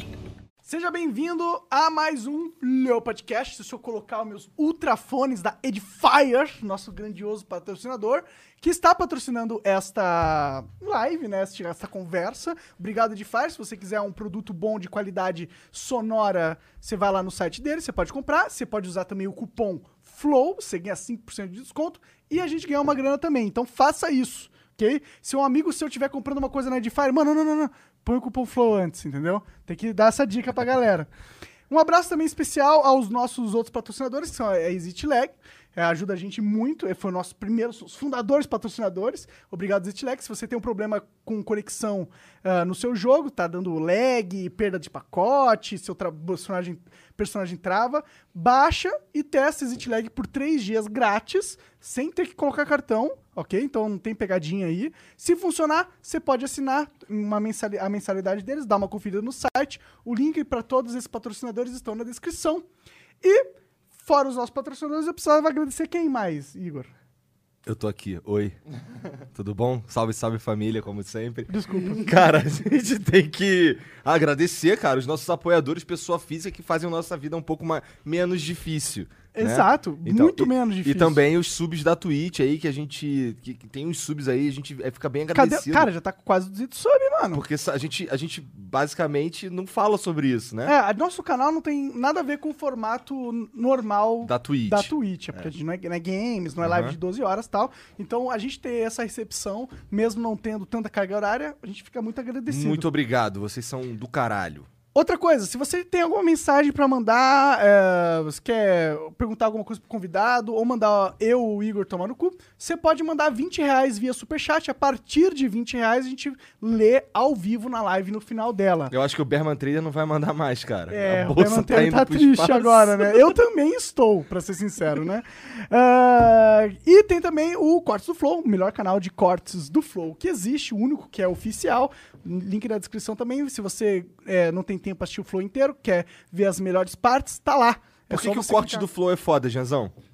Seja bem-vindo a mais um Leo Podcast. Deixa eu colocar os meus ultrafones da Edifier, nosso grandioso patrocinador, que está patrocinando esta live, né? Esta, esta conversa. Obrigado, Edifier. Se você quiser um produto bom de qualidade sonora, você vai lá no site dele, você pode comprar. Você pode usar também o cupom FLOW, você ganha 5% de desconto e a gente ganha uma grana também. Então faça isso. Ok? Se um amigo seu estiver comprando uma coisa na Edifier, mano, não, não, não, não põe o cupom Flow antes, entendeu? Tem que dar essa dica pra galera. Um abraço também especial aos nossos outros patrocinadores, que são a EasyTlag, é, ajuda a gente muito, é, foi o nosso primeiro, os fundadores patrocinadores. Obrigado, EasyTlag. Se você tem um problema com conexão ah, no seu jogo, tá dando lag, perda de pacote, seu tra- personagem, personagem trava, baixa e testa EasyTlag por três dias grátis, sem ter que colocar cartão ok? Então não tem pegadinha aí. Se funcionar, você pode assinar uma mensali- a mensalidade deles, dar uma conferida no site. O link para todos esses patrocinadores estão na descrição. E, fora os nossos patrocinadores, eu precisava agradecer quem mais, Igor? Eu tô aqui, oi. Tudo bom? Salve, salve família, como sempre. Desculpa. Cara, a gente tem que agradecer, cara, os nossos apoiadores, pessoa física, que fazem nossa vida um pouco mais, menos difícil. né? Exato, Então, muito e- menos difícil. E também os subs da Twitch aí, que a gente. Que, que tem uns subs aí, a gente é, fica bem Cadê? agradecido. Cara, já tá com quase 200 subs, mano. porque sa- a gente, a gente basicamente não fala sobre isso, né? É, a- nosso canal não tem nada a ver com o formato n- normal Da Twitch. da Twitch, é porque a gente não é, não é games, não é live Aham. de 12 horas e tal. Então a gente ter essa recepção, mesmo não tendo tanta carga horária, a gente fica muito agradecido. Muito obrigado, vocês são do caralho. Outra coisa, se você tem alguma mensagem pra mandar, é, você quer perguntar alguma coisa pro convidado, ou mandar eu ou o Igor tomar no cu, você pode mandar 20 reais via superchat. A partir de 20 reais a gente lê ao vivo na live no final dela. Eu acho que o Berman Trader não vai mandar mais, cara. É, a o bolsa tá Bermanteiro indo tá, pro triste espaço. agora, né? Eu também estou, pra ser sincero, né? Ah, e tem também o Cortes do Flow, o melhor canal de cortes do Flow que existe, o único que é oficial. Link na descrição também, se você eh, não tem tempo pra assistir o Flow inteiro, quer ver as melhores partes, tá lá. É Por que, só que o você corte clicar. do Flow é foda, Janzão?